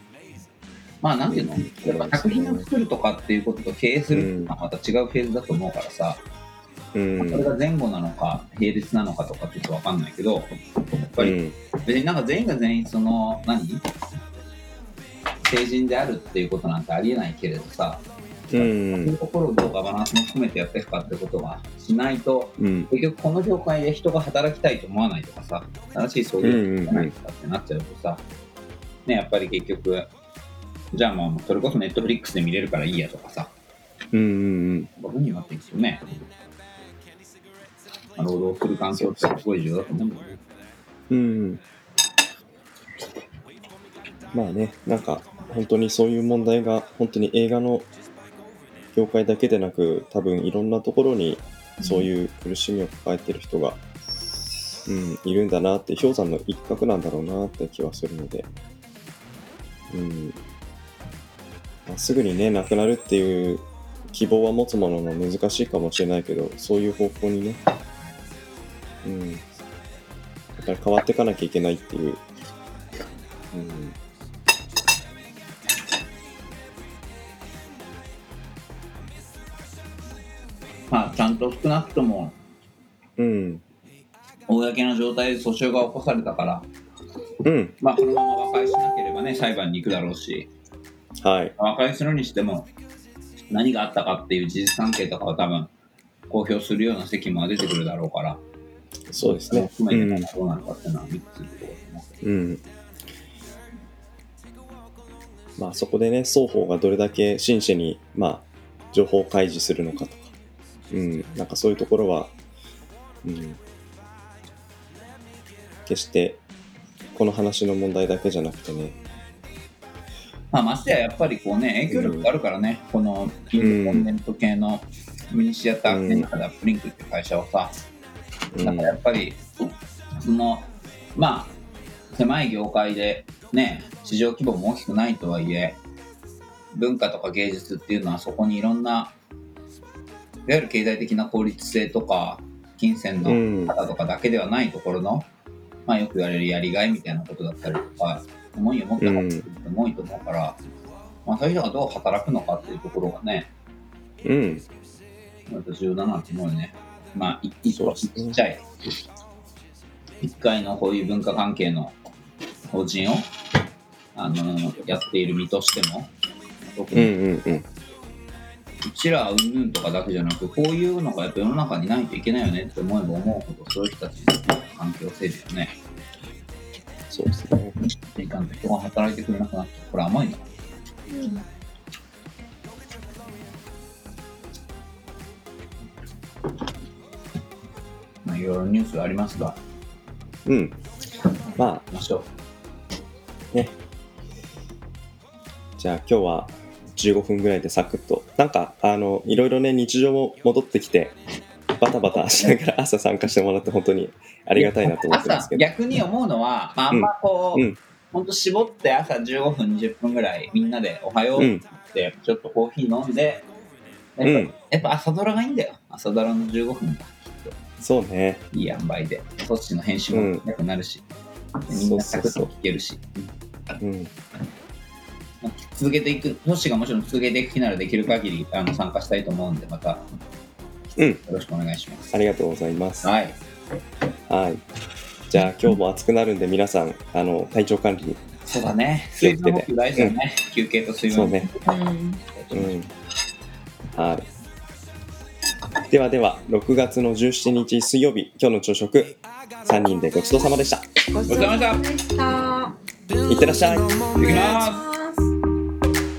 まあなんていうのやっぱ作品を作るとかっていうことと経営するっていうのはまた違うフェーズだと思うからさ、うんそれが前後なのか並列なのかとかちょっとわかんないけどやっぱりうん別になんか全員が全員その何成人であるっていうことなんてありえないけれどさ、うそういうんところをどうガバナンスも含めてやっていくかってことはしないとうん結局この業界で人が働きたいと思わないとかさ正しいそういうのがないとかってなっちゃうとさ、ねやっぱり結局じゃあまあそれこそネットフリックスで見れるからいいやとかさうんうんことになっていくよね、まあ、労働する環境ってすごい重要だと思うんだよねうんうんまあねなんか本当にそういう問題が本当に映画の業界だけでなく多分いろんなところにそういう苦しみを抱えてる人が、うん、いるんだなって氷山の一角なんだろうなって気はするので、うんまあ、すぐにねなくなるっていう希望は持つものの難しいかもしれないけどそういう方向にね、うん、やっぱり変わっていかなきゃいけないっていう、うん、まあちゃんと少なくともうん、公の状態で訴訟が起こされたからうん、まあこのまま和解しなければね裁判に行くだろうしはい、和解するにしても何があったかっていう事実関係とかは多分公表するような責務は出てくるだろうからそうですそれもね。う含めんて、どうなるかっていうのは見つけてうん。まあそこでね、双方がどれだけ真摯に、まあ、情報を開示するのかとか、うん、なんかそういうところは、うん、決して、この話の問題だけじゃなくてね、まあ、ましてややっぱりこうね影響力があるからね、このインディコンテント系のミニシアター系の中でアップリンクっていう会社はさ、うん、なんかやっぱりそのまあ狭い業界でね市場規模も大きくないとはいえ文化とか芸術っていうのはそこにいろんないわゆる経済的な効率性とか金銭のうん方とかだけではないところの、まあ、よく言われるやりがいみたいなことだったりとか思いを持った方っていう人も多いと思うから、まあ、そういう人がどう働くのかっていうところがねうん、重要だなと思うよね。まあ、い一そう個ですちねっちゃい、一回のこういう文化関係の法人を、あのやっている身としても、特うん、うにん、うん、うちらうんぬんとかだけじゃなく、こういうのがやっぱ世の中にないといけないよねって思えば思うほど、そういう人たちに環境整備をね、そうですね。していかんと人が働いてくれなくなっちゃう。これ甘いな。うんまあ、いろいろニュースがありますが、うん。まあ、行きましょう。じゃあ今日は15分ぐらいでサクッとなんかあのいろいろね日常も戻ってきてバタバタしながら朝参加してもらって本当にありがたいなと思ってます朝けど逆に思うのは、まあ、あんまこう、うんうんほんと絞って朝15分20分ぐらいみんなで「おはよう」うんってちょっとコーヒー飲んで、うやっぱんやっぱ朝ドラがいいんだよ朝ドラの15分がそうねいい塩梅でそっちの編集もなくなるし、みんなサクッと聞けるしうん続けていくトシがもちろん続けていく日ならできる限りあの参加したいと思うんでまたようんろしくお願いします、ありがとうございますはいはいじゃあ今日も暑くなるんで皆さんあの体調管理そうだね気を水つけて分補給大事だね、休憩と水そう分ねうんうんはいではでは6月の17日水曜日今日の朝食3人でごちそうさまでしたごちそうさまでした。いってらっしゃいいきます